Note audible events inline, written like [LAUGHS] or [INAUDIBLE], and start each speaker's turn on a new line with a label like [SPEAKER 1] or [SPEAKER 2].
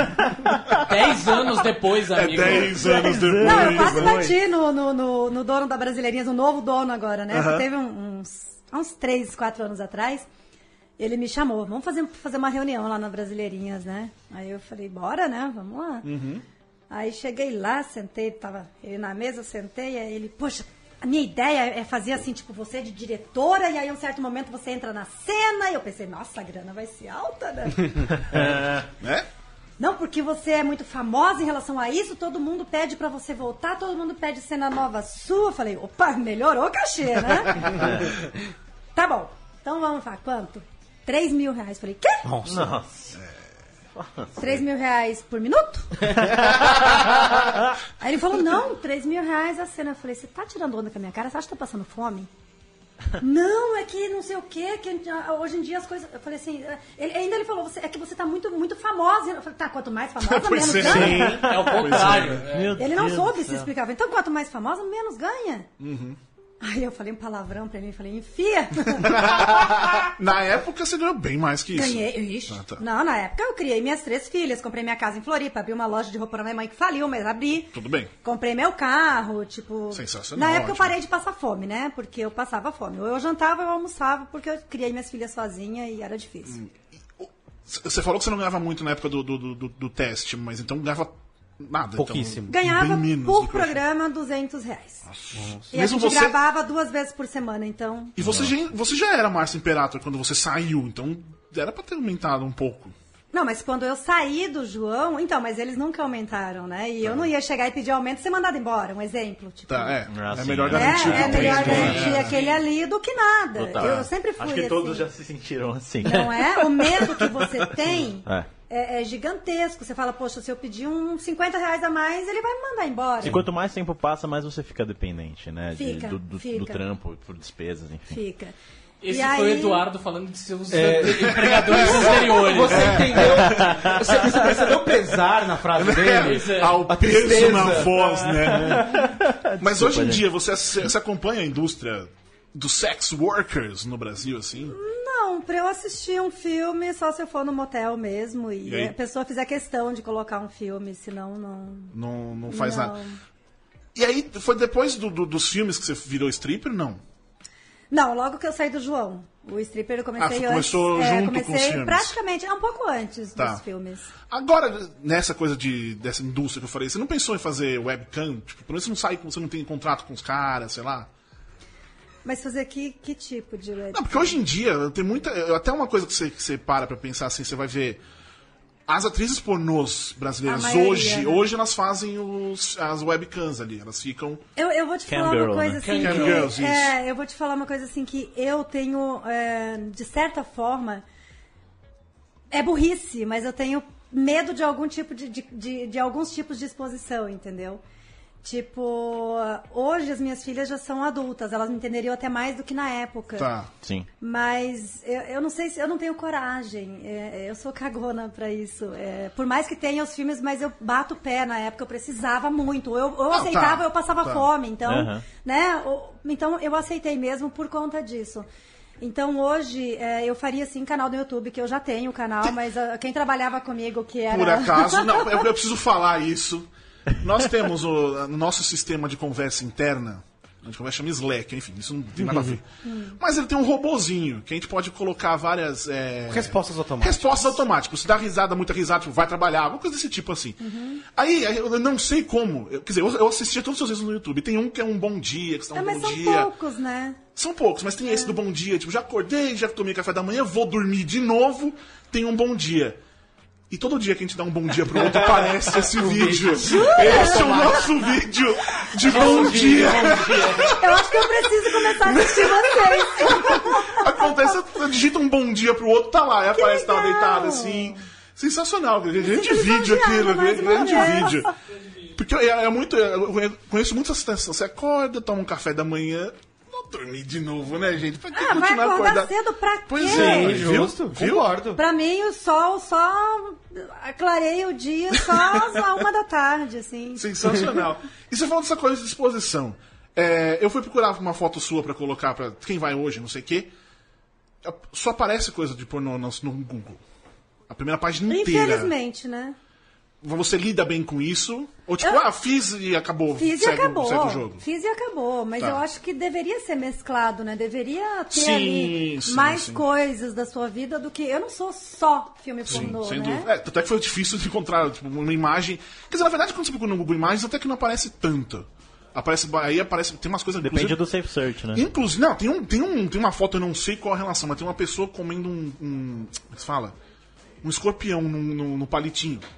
[SPEAKER 1] Dez anos depois,
[SPEAKER 2] É
[SPEAKER 1] amigo.
[SPEAKER 2] 10 anos
[SPEAKER 3] Não, eu
[SPEAKER 2] depois. né?
[SPEAKER 3] quase bati no, no, no- no dono da Brasileirinhas, o novo dono agora, né? Que Teve um- uns, há uns 3, 4 anos atrás. Ele me chamou, vamos fazer, fazer uma reunião lá na Brasileirinhas, né? Aí eu falei, bora, né? Vamos lá. Aí cheguei lá, sentei, tava ele na mesa, eu sentei, aí ele, poxa, a minha ideia é fazer assim, tipo, você de diretora, e aí em um certo momento você entra na cena, e eu pensei, nossa, a grana vai ser alta, né?
[SPEAKER 2] Né?
[SPEAKER 3] Não, porque você é muito famosa em relação a isso, todo mundo pede pra você voltar, todo mundo pede cena nova sua. Eu Falei, opa, melhorou o cachê, né? tá bom, então vamos falar, quanto? 3 mil reais. Eu Falei, quê?
[SPEAKER 4] Nossa.
[SPEAKER 3] 3 mil reais
[SPEAKER 4] [LAUGHS]
[SPEAKER 3] por minuto? Aí ele falou, não, 3 mil reais a cena. Eu falei, você tá tirando onda com a minha cara? Você acha que eu tô passando fome? Não, é que não sei o quê, que ah, hoje em dia as coisas. Eu falei assim, eh, ele, ainda ele falou, você, é que você tá muito, muito famosa. Eu falei, tá, quanto
[SPEAKER 4] [LAUGHS]
[SPEAKER 3] mais famosa,
[SPEAKER 2] Pois
[SPEAKER 3] menos
[SPEAKER 2] é.
[SPEAKER 3] ganha.
[SPEAKER 1] É o contrário. É.
[SPEAKER 4] Meu
[SPEAKER 3] Ele não
[SPEAKER 4] Deus
[SPEAKER 3] soube
[SPEAKER 4] do
[SPEAKER 3] se
[SPEAKER 4] céu. Uhum.
[SPEAKER 3] explicava. Então, quanto mais famosa, menos ganha. Aí eu falei um palavrão pra ele, falei, enfia.
[SPEAKER 2] Ah, Na época você ganhou bem mais que isso.
[SPEAKER 3] Ganhei, ixi.
[SPEAKER 2] Ah, tá.
[SPEAKER 3] Não, na época eu criei minhas três filhas, comprei minha casa em Floripa, abri uma loja de roupa na minha mãe que faliu, mas abri.
[SPEAKER 2] Tudo bem.
[SPEAKER 3] Comprei meu carro, tipo...
[SPEAKER 2] Sensacional,
[SPEAKER 3] Na época eu
[SPEAKER 2] ótimo.
[SPEAKER 3] parei de passar fome, né? Porque eu passava fome. Ou eu jantava ou eu almoçava, porque eu criei minhas filhas sozinha e era difícil.
[SPEAKER 2] Hum, C- Você falou que você não ganhava muito na época do, do, do, do teste, mas então ganhava nada.
[SPEAKER 5] Pouquíssimo.
[SPEAKER 2] Então,
[SPEAKER 3] Ganhava
[SPEAKER 2] bem menos do
[SPEAKER 3] por
[SPEAKER 2] que eu achava.
[SPEAKER 3] programa 200 reais. E
[SPEAKER 2] Mesmo
[SPEAKER 3] a gente
[SPEAKER 2] você-
[SPEAKER 3] gravava duas vezes por semana, então...
[SPEAKER 2] E você já, você já era Márcio Imperator quando você saiu, então era pra ter aumentado um pouco.
[SPEAKER 3] Não, mas quando eu saí do João, então, mas eles nunca aumentaram, né? E eu não ia chegar e pedir aumento e ser mandado embora, um exemplo. Tipo,
[SPEAKER 2] Tá, é.
[SPEAKER 4] Ah,
[SPEAKER 2] é
[SPEAKER 4] sim,
[SPEAKER 2] melhor
[SPEAKER 4] é.
[SPEAKER 2] garantir o
[SPEAKER 3] é,
[SPEAKER 2] que
[SPEAKER 3] é
[SPEAKER 2] tem.
[SPEAKER 3] melhor
[SPEAKER 2] então, é.
[SPEAKER 3] garantir aquele ali do que nada. Eu sempre fui
[SPEAKER 4] Acho que
[SPEAKER 3] assim.
[SPEAKER 4] todos já se sentiram assim.
[SPEAKER 3] Não é? O medo que
[SPEAKER 2] [LAUGHS]
[SPEAKER 3] você tem
[SPEAKER 4] É.
[SPEAKER 3] é. é gigantesco. Você fala, poxa, se eu pedir uns 50 reais a mais, ele vai me mandar embora.
[SPEAKER 4] E quanto mais tempo passa, mais você fica dependente, né? de-
[SPEAKER 3] Fica,
[SPEAKER 4] do, do- do
[SPEAKER 3] fica.
[SPEAKER 4] trampo, por despesas, enfim.
[SPEAKER 3] Fica.
[SPEAKER 1] Esse
[SPEAKER 3] E
[SPEAKER 1] foi o
[SPEAKER 3] aí-
[SPEAKER 1] Eduardo falando de seus
[SPEAKER 2] É.
[SPEAKER 1] empregadores exteriores.
[SPEAKER 6] Você entendeu? Você, você percebeu o pesar na frase dele?
[SPEAKER 1] Isso é.
[SPEAKER 2] Ao
[SPEAKER 6] A
[SPEAKER 2] peso
[SPEAKER 6] tristeza.
[SPEAKER 2] na voz, né? Mas hoje em
[SPEAKER 4] gente.
[SPEAKER 2] dia, você, ac- você acompanha a indústria dos sex workers no Brasil, assim?
[SPEAKER 3] Não, pra eu assistir um filme, só se eu for no motel mesmo e,
[SPEAKER 2] E aí?
[SPEAKER 3] a pessoa fizer questão de colocar um filme, senão não.
[SPEAKER 2] Não, não faz
[SPEAKER 3] não.
[SPEAKER 2] nada. E aí, foi depois do- do- dos filmes que você virou stripper? Não.
[SPEAKER 3] Não, logo que eu saí do João. O stripper eu
[SPEAKER 2] Ah, você
[SPEAKER 3] comecei antes.
[SPEAKER 2] começou
[SPEAKER 3] é,
[SPEAKER 2] junto com os
[SPEAKER 3] comecei
[SPEAKER 2] filmes.
[SPEAKER 3] praticamente, é um pouco antes
[SPEAKER 2] Tá.
[SPEAKER 3] dos filmes.
[SPEAKER 2] Agora, nessa coisa de, dessa indústria que eu falei, você não pensou em fazer webcam? Tipo, pelo menos você não sai, você não tem contrato com os caras, sei lá.
[SPEAKER 3] Mas fazer que, que tipo de web?
[SPEAKER 2] Não, porque hoje em dia tem muita. eu- Até uma coisa que você, que você para pra pensar assim, você vai ver. As atrizes pornôs brasileiras
[SPEAKER 3] A maioria,
[SPEAKER 2] hoje,
[SPEAKER 3] né?
[SPEAKER 2] hoje elas fazem os, as webcams ali, elas ficam.
[SPEAKER 3] Eu, eu vou te falar
[SPEAKER 4] Camgirl,
[SPEAKER 3] uma coisa
[SPEAKER 4] né?
[SPEAKER 3] assim.
[SPEAKER 2] Camgirl.
[SPEAKER 3] que-
[SPEAKER 2] Camgirls, isso.
[SPEAKER 3] é, eu vou te falar uma coisa assim que eu tenho, é, de certa forma, é burrice, mas eu tenho medo de algum tipo de, de, de, de alguns tipos de exposição, entendeu? Tipo, hoje as minhas filhas já são adultas, elas me entenderiam até mais do que na época.
[SPEAKER 2] Tá.
[SPEAKER 4] Sim.
[SPEAKER 3] Mas eu, eu não sei se eu não tenho coragem. É, eu sou cagona pra isso. É, por mais que tenha os filmes, mas eu bato o pé na época. Eu precisava muito. Eu, eu
[SPEAKER 2] tá,
[SPEAKER 3] aceitava, eu passava
[SPEAKER 2] tá.
[SPEAKER 3] fome. Então,
[SPEAKER 4] Aham.
[SPEAKER 3] né? o- Então eu aceitei mesmo por conta disso. Então hoje é, eu faria sim canal do YouTube, que eu já tenho o
[SPEAKER 2] [LAUGHS]
[SPEAKER 3] canal, mas ah, quem trabalhava comigo que era.
[SPEAKER 2] Por acaso. Não, eu,
[SPEAKER 3] [LAUGHS]
[SPEAKER 2] eu preciso falar isso. Nós temos o, no nosso sistema de conversa interna. A gente conversa chama Slack, enfim, isso não tem nada a ver.
[SPEAKER 3] Hum.
[SPEAKER 2] Mas ele tem um robozinho que a gente pode colocar várias. é,
[SPEAKER 6] Respostas automáticas.
[SPEAKER 2] Respostas automáticas. Se dá risada, muita risada, tipo, vai trabalhar, alguma coisa desse tipo assim.
[SPEAKER 3] Uhum.
[SPEAKER 2] Aí aí eu não sei como. eu- quer dizer, eu, eu assistia todos os seus vídeos no YouTube. Tem um que é um bom dia, que está um
[SPEAKER 3] Ah, mas
[SPEAKER 2] bom
[SPEAKER 3] são
[SPEAKER 2] dia.
[SPEAKER 3] poucos, né?
[SPEAKER 2] São poucos, mas tem esse do bom dia, tipo, já acordei, já tomei café da manhã, vou dormir de novo, tem um bom dia. E todo dia que a gente dá um bom dia pro
[SPEAKER 3] [LAUGHS]
[SPEAKER 2] outro, aparece esse vídeo. Esse é o nosso vídeo de bom dia.
[SPEAKER 3] Eu acho que eu preciso começar a assistir
[SPEAKER 2] [LAUGHS]
[SPEAKER 3] vocês.
[SPEAKER 2] Acontece, você digita um bom dia pro outro, tá lá, e aparece, tá
[SPEAKER 3] legal.
[SPEAKER 2] deitado assim. Sensacional, cara. grande
[SPEAKER 3] sinto
[SPEAKER 2] vídeo aquilo,
[SPEAKER 3] lisonjeada mais
[SPEAKER 2] grande,
[SPEAKER 3] uma vez.
[SPEAKER 2] vídeo. Porque é, é muito. Eu conheço muito essa situação. Você acorda, toma um café da manhã. Não dormir de novo, né, gente? Pra que
[SPEAKER 3] Ah, vai
[SPEAKER 2] continuar
[SPEAKER 3] acordar
[SPEAKER 2] acordado?
[SPEAKER 3] cedo pra quê?
[SPEAKER 2] Pois é,
[SPEAKER 6] Sim,
[SPEAKER 2] viu?
[SPEAKER 6] justo.
[SPEAKER 2] Viu?
[SPEAKER 6] Concordo.
[SPEAKER 3] Pra mim, o sol só clareia o dia só às [LAUGHS] a uma da tarde, assim.
[SPEAKER 2] [LAUGHS] Sensacional. e você falou dessa coisa de disposição. É, eu fui procurar uma foto sua pra colocar pra quem vai hoje, não sei o quê. Só aparece coisa de pornô no, no Google. A primeira página inteira.
[SPEAKER 3] Infelizmente, né?
[SPEAKER 2] Você lida bem com isso? Ou tipo,
[SPEAKER 3] Eu-
[SPEAKER 2] ah, fiz e acabou.
[SPEAKER 3] Fiz
[SPEAKER 2] segue,
[SPEAKER 3] e acabou.
[SPEAKER 2] segue o jogo.
[SPEAKER 3] Fiz e acabou. Mas
[SPEAKER 2] Tá.
[SPEAKER 3] eu acho que deveria ser mesclado, né? Deveria ter
[SPEAKER 2] Sim,
[SPEAKER 3] ali
[SPEAKER 2] sim,
[SPEAKER 3] mais
[SPEAKER 2] sim.
[SPEAKER 3] coisas da sua vida do que. Eu não sou só filme pornô,
[SPEAKER 2] sem
[SPEAKER 3] né?
[SPEAKER 2] dúvida. É, tanto é que foi difícil de encontrar tipo, uma imagem. Quer dizer, na verdade, quando você procura no Google Imagens, até que não aparece tanto. Aparece, aí aparece, tem umas coisas...
[SPEAKER 4] Depende
[SPEAKER 2] inclusive-
[SPEAKER 4] do safe search, né?
[SPEAKER 2] Inclusive, não, tem, um, tem, um, tem uma foto, eu não sei qual a relação, mas tem uma pessoa comendo um. um- como que se fala? Um escorpião no, no- no palitinho.